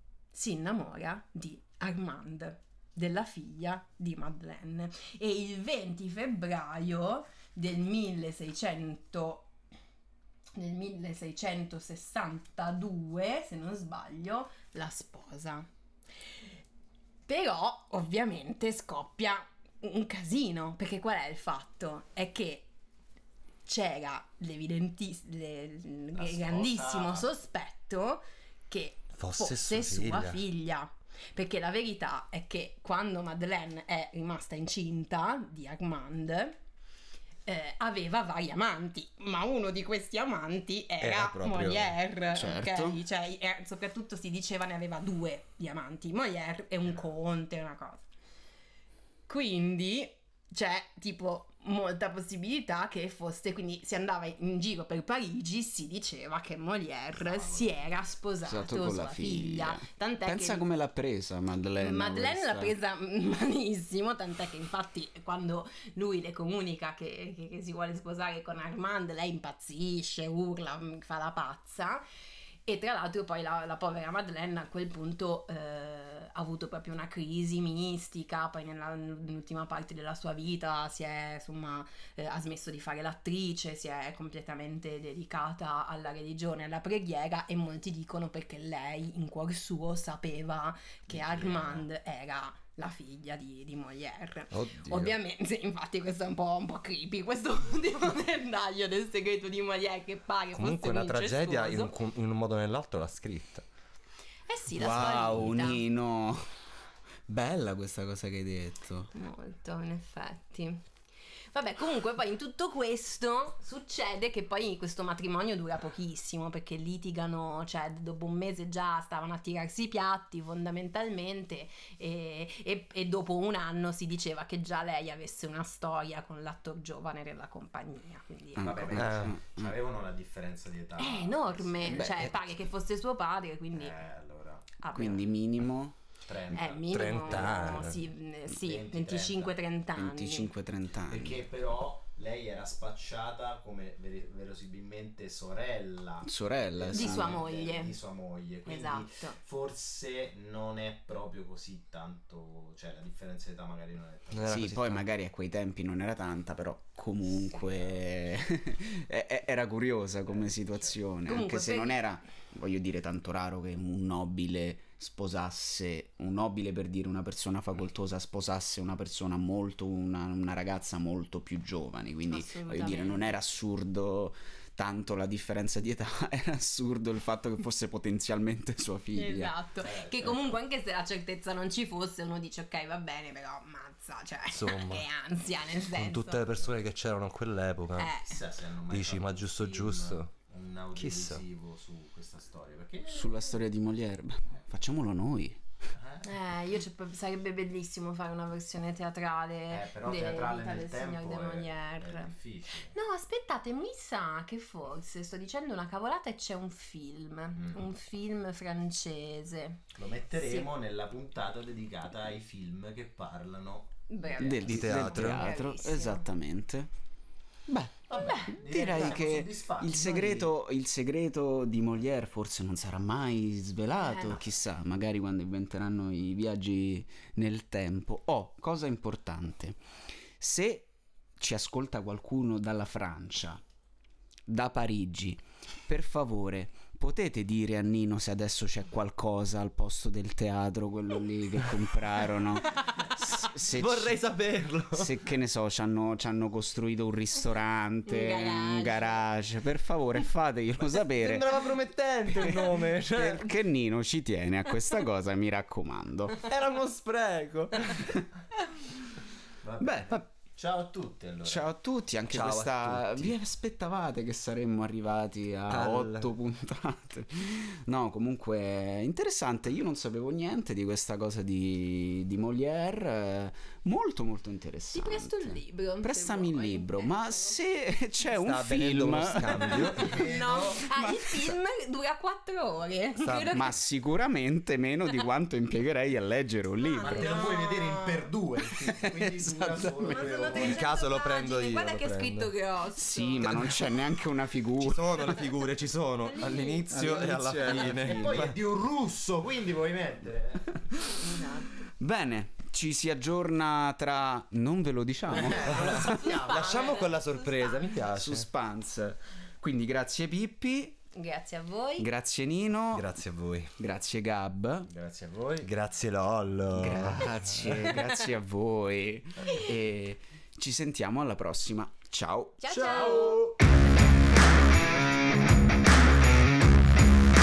si innamora di Armand della figlia di Madeleine e il 20 febbraio del 1600 nel 1662, se non sbaglio, la sposa. Però ovviamente scoppia un casino, perché qual è il fatto? È che c'era l'evidentiss- le- il La sposa- grandissimo sospetto che Fosse fosse sua sua figlia. figlia. Perché la verità è che quando Madeleine è rimasta incinta di Armand, eh, aveva vari amanti, ma uno di questi amanti era, Era proprio- Molière, Certo. ok? Cioè, eh, soprattutto si diceva ne aveva due di amanti, Molière e un conte, una cosa. Quindi c'è tipo molta possibilità che fosse, quindi si andava in giro per Parigi, si diceva che Molière si era sposato Stato con sua la figlia. Tant'è Pensa che come l'ha presa Madeleine. Madeleine l'ha questa. presa malissimo, tant'è che infatti quando lui le comunica che, che- che si vuole sposare con Armand, lei impazzisce, urla, mh, fa la pazza. E tra l'altro poi la, la povera Madeleine a quel punto eh, ha avuto proprio una crisi mistica, poi nella- nell'ultima parte della sua vita si è, insomma, eh, ha smesso di fare l'attrice, si è completamente dedicata alla religione, alla preghiera e molti dicono perché lei in cuor suo sapeva che Armand era la figlia di, di Molière. Oddio. Ovviamente, infatti, questo è un po', un po' creepy. Questo ultimo dettaglio del segreto di Molière che pare Comunque fosse una un tragedia in incestuoso. un, com- in un modo o nell'altro l'ha scritta. Eh sì, la Wow, sua vita. Nino. Bella questa cosa che hai detto. Molto, in effetti. Vabbè, comunque poi in tutto questo succede che poi questo matrimonio dura pochissimo perché litigano, cioè dopo un mese già stavano a tirarsi i piatti fondamentalmente e, e- e dopo un anno si diceva che già lei avesse una storia con l'attore giovane della compagnia. Quindi ecco. Ah, Vabbè, eh, beh, mm. Avevano la differenza di età. è enorme, Beh, cioè eh. pare che fosse suo padre, quindi... Ah, eh, Eh, allora, vabbè. Quindi minimo è 30. minimo 30 anni. sì, mh, sì 20, 25-30 anni. 25-30 anni. Perché però lei era spacciata come vere- verosimilmente sorella Sorella Di sì. sua moglie. Di sua moglie. Quindi Esatto. forse non è proprio così tanto, cioè la differenza di età magari non è tanto. Eh. Non era Sì, così poi tanto. magari a quei tempi non era tanta, però comunque e- e- era curiosa come situazione, Comunque, anche se per- non era, voglio dire, tanto raro che un nobile sposasse, un nobile per dire una persona facoltosa sposasse una persona molto, una, una ragazza molto più giovane, quindi voglio dire, non era assurdo tanto la differenza di età, era assurdo il fatto che fosse potenzialmente sua figlia. Esatto, Eh, che ecco. comunque anche se la certezza non ci fosse uno dice ok va bene però mazza, cioè Insomma. che ansia nel senso. Con tutte le persone che c'erano a quell'epoca. Eh, Chissà se hanno mai Dici, fatto ma un giusto, film, giusto. Un Chissà. audiovisivo su questa storia. Perché Sulla storia di Molière, beh, facciamolo noi. eh, eh, io c'è pro- sarebbe bellissimo fare una versione teatrale eh, però de- teatrale vita nel del signor tempo De è, Molière. è difficile. No, aspettate, mi sa che forse sto dicendo una cavolata e c'è un film, Mm. un film francese. Lo metteremo nella puntata dedicata ai film che parlano Bravissimo. del, Di del teatro. teatro, Bravissimo. esattamente. Beh, Vabbè, direi siamo che soddisfatti, il noi- segreto, il segreto di Molière forse non sarà mai svelato, Eh, no. chissà, magari quando inventeranno i viaggi nel tempo. Oh, cosa importante, se ci ascolta qualcuno dalla Francia, da Parigi, per favore... Potete dire a Nino se adesso c'è qualcosa al posto del teatro, quello lì che comprarono? S- se Vorrei ci- saperlo. se che ne so, ci hanno, ci hanno costruito un ristorante, Un garage. un garage, per favore fateglielo sapere. Sembrava promettente il nome. cioè, Perché Nino ci tiene a questa cosa, mi raccomando. era uno spreco. Va Beh, bene. va- Ciao a tutti allora. Ciao a tutti, anche Ciao a questa. tutti. Vi aspettavate che saremmo arrivati a Al- otto puntate? No, comunque interessante. Io non sapevo niente di questa cosa di, di Molière. eh, Molto, molto Ti interessante. presto Esatto. il libro. se Prestami il vuoi. libro, Ecco. ma se c'è un avvenendo film. uno scambio. No, ah, il film dura quattro ore. Sta- Credo Ma che- sicuramente meno di quanto impiegherei a leggere un Ma libro. Esatto. te lo puoi vedere in per due, quindi dura solo Ma due sono ore. 300 caso lo pagine, prendo io, Guarda lo che prendo. scritto che ho. Sì, ma non c'è neanche una Ci figura. sono le figure, ci sono all'inizio, e alla All'inizio e alla fine. E poi è di un russo, quindi puoi mettere. Bene, ci si aggiorna tra. Non ve lo diciamo. Lasciamo quella sorpresa, mi piace. Suspense. Quindi grazie Pippi, Grazie a voi. grazie Nino, Grazie a voi. grazie Gab. Grazie a voi. Grazie Lollo. Ah. Grazie, grazie a voi. E ci sentiamo alla prossima. Ciao. Ciao ciao.